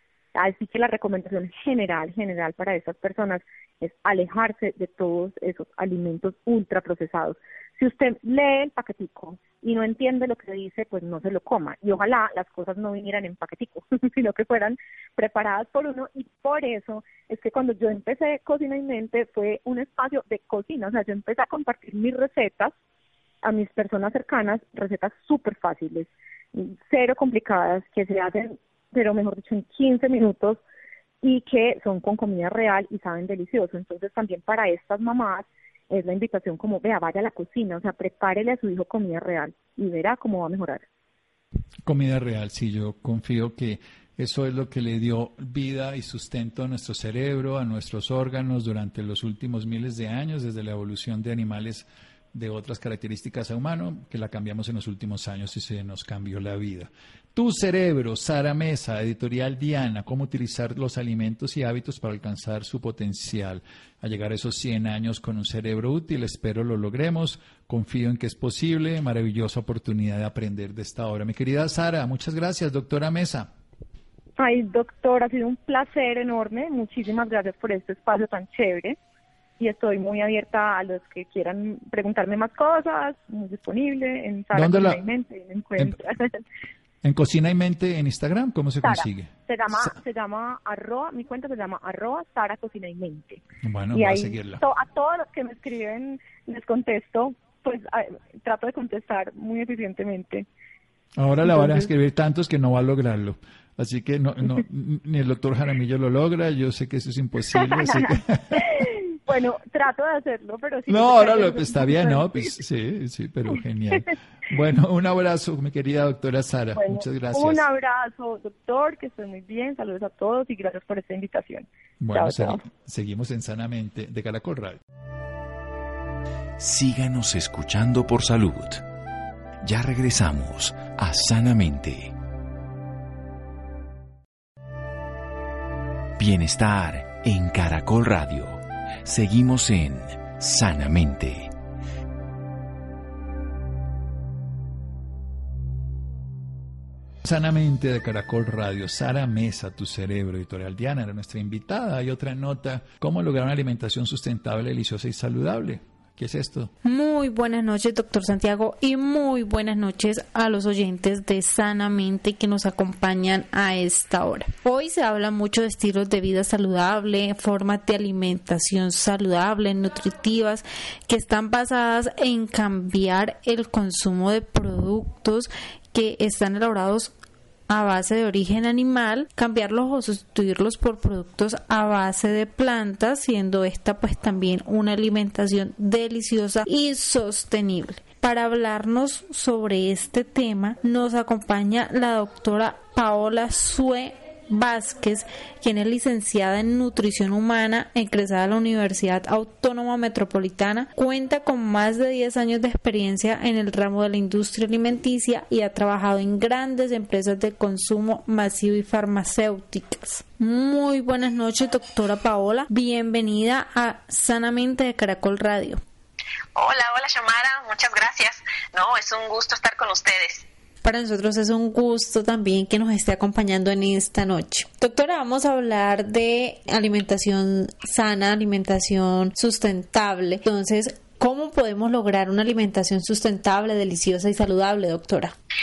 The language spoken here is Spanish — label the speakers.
Speaker 1: Así que la recomendación general, general para esas personas es alejarse de todos esos alimentos ultraprocesados. Si usted lee el paquetico y no entiende lo que dice, pues no se lo coma. Y ojalá las cosas no vinieran en paquetico, sino que fueran preparadas por uno. Y por eso es que cuando yo empecé Cocina y Mente fue un espacio de cocina. O sea, yo empecé a compartir mis recetas a mis personas cercanas, recetas súper fáciles, cero complicadas, que se hacen, pero mejor dicho, en 15 minutos y que son con comida real y saben delicioso. Entonces también para estas mamás es la invitación como, vea, vaya a la cocina, o sea, prepárele a su hijo comida real y verá cómo va a mejorar.
Speaker 2: Comida real, sí, yo confío que eso es lo que le dio vida y sustento a nuestro cerebro, a nuestros órganos durante los últimos miles de años, desde la evolución de animales de otras características a humano, que la cambiamos en los últimos años y se nos cambió la vida. Tu cerebro, Sara Mesa, editorial Diana, cómo utilizar los alimentos y hábitos para alcanzar su potencial, a llegar a esos 100 años con un cerebro útil, espero lo logremos, confío en que es posible, maravillosa oportunidad de aprender de esta obra. Mi querida Sara, muchas gracias, doctora Mesa.
Speaker 1: Ay, doctor, ha sido un placer enorme, muchísimas gracias por este espacio tan chévere y estoy muy abierta a los que quieran preguntarme más cosas, muy disponible en Sara Cocina y Mente,
Speaker 2: En, Cocina y Mente en Instagram, ¿cómo se consigue?
Speaker 1: Se llama, se llama arroba, mi cuenta se llama arroba Sara Cocina y Mente.
Speaker 2: Bueno, voy a seguirla.
Speaker 1: a todos los que me escriben les contesto, pues trato de contestar muy eficientemente.
Speaker 2: Ahora la van a escribir tantos que no va a lograrlo. Así que no, no, ni el doctor Jaramillo lo logra, yo sé que eso es imposible. Así que...
Speaker 1: Bueno, trato de hacerlo, pero sí.
Speaker 2: No, ahora lo, está bien, ¿no? Pues, sí, sí, pero genial. Bueno, un abrazo, mi querida doctora Sara. Muchas gracias.
Speaker 1: Un abrazo, doctor, que esté muy bien. Saludos a todos y gracias por esta invitación.
Speaker 2: Bueno, seguimos en Sanamente de Caracol Radio.
Speaker 3: Síganos escuchando por salud. Ya regresamos a Sanamente. Bienestar en Caracol Radio. Seguimos en Sanamente.
Speaker 2: Sanamente de Caracol Radio, Sara Mesa, tu cerebro, editorial Diana, era nuestra invitada. Hay otra nota, cómo lograr una alimentación sustentable, deliciosa y saludable. ¿Qué es esto?
Speaker 4: Muy buenas noches, doctor Santiago, y muy buenas noches a los oyentes de Sanamente que nos acompañan a esta hora. Hoy se habla mucho de estilos de vida saludable, formas de alimentación saludable, nutritivas, que están basadas en cambiar el consumo de productos que están elaborados a base de origen animal, cambiarlos o sustituirlos por productos a base de plantas, siendo esta pues también una alimentación deliciosa y sostenible. Para hablarnos sobre este tema nos acompaña la doctora Paola Sue Vázquez, quien es licenciada en nutrición humana, egresada de la Universidad Autónoma Metropolitana, cuenta con más de 10 años de experiencia en el ramo de la industria alimenticia y ha trabajado en grandes empresas de consumo masivo y farmacéuticas. Muy buenas noches, doctora Paola. Bienvenida a Sanamente de Caracol Radio.
Speaker 5: Hola, hola Shamara, muchas gracias. No, es un gusto estar con ustedes.
Speaker 4: Para nosotros es un gusto también que nos esté acompañando en esta noche. Doctora, vamos a hablar de alimentación sana, alimentación sustentable. Entonces, ¿Cómo podemos lograr una alimentación sustentable, deliciosa y saludable, doctora?